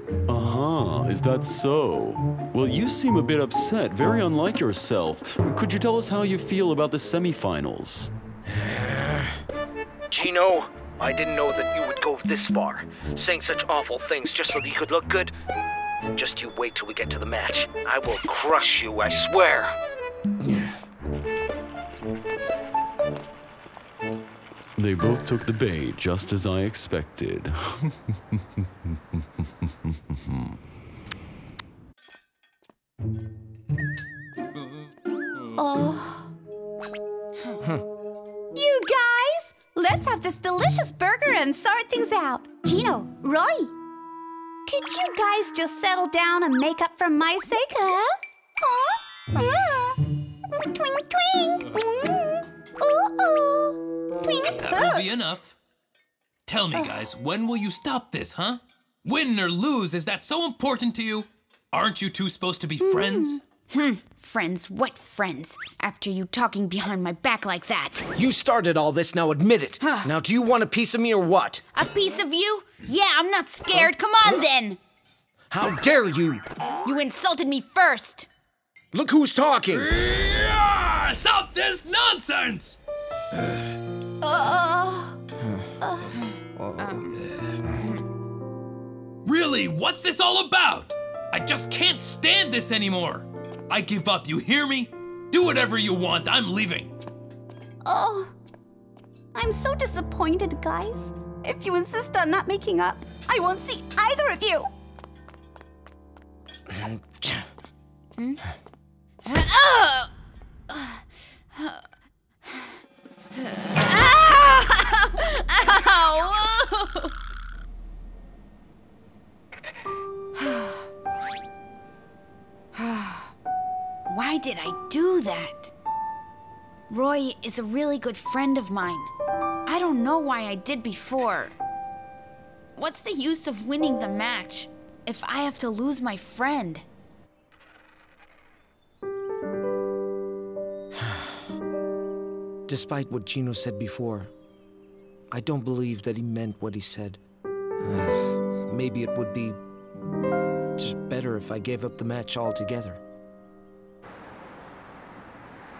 Oh, Huh, is that so? Well, you seem a bit upset, very unlike yourself. Could you tell us how you feel about the semifinals? Gino, I didn't know that you would go this far, saying such awful things just so that you could look good. Just you wait till we get to the match. I will crush you, I swear. They both took the bait, just as I expected. Oh. You guys, let's have this delicious burger and sort things out. Gino, Roy, could you guys just settle down and make up for my sake, huh? Huh? Yeah. Twink, twink. Twink. Be enough. Tell me, guys, when will you stop this, huh? Win or lose, is that so important to you? Aren't you two supposed to be friends? Hmm, friends, what friends? After you talking behind my back like that. You started all this, now admit it. now, do you want a piece of me or what? A piece of you? Yeah, I'm not scared. Come on then. How dare you? You insulted me first. Look who's talking. Yeah! Stop this nonsense! Really, what's this all about? I just can't stand this anymore. I give up, you hear me? Do whatever you want, I'm leaving. Oh, I'm so disappointed, guys. If you insist on not making up, I won't see either of you. Hmm? Ah! Ow! Why did I do that? Roy is a really good friend of mine. I don't know why I did before. What's the use of winning the match if I have to lose my friend? Despite what Gino said before, I don't believe that he meant what he said. Uh, maybe it would be just better if I gave up the match altogether.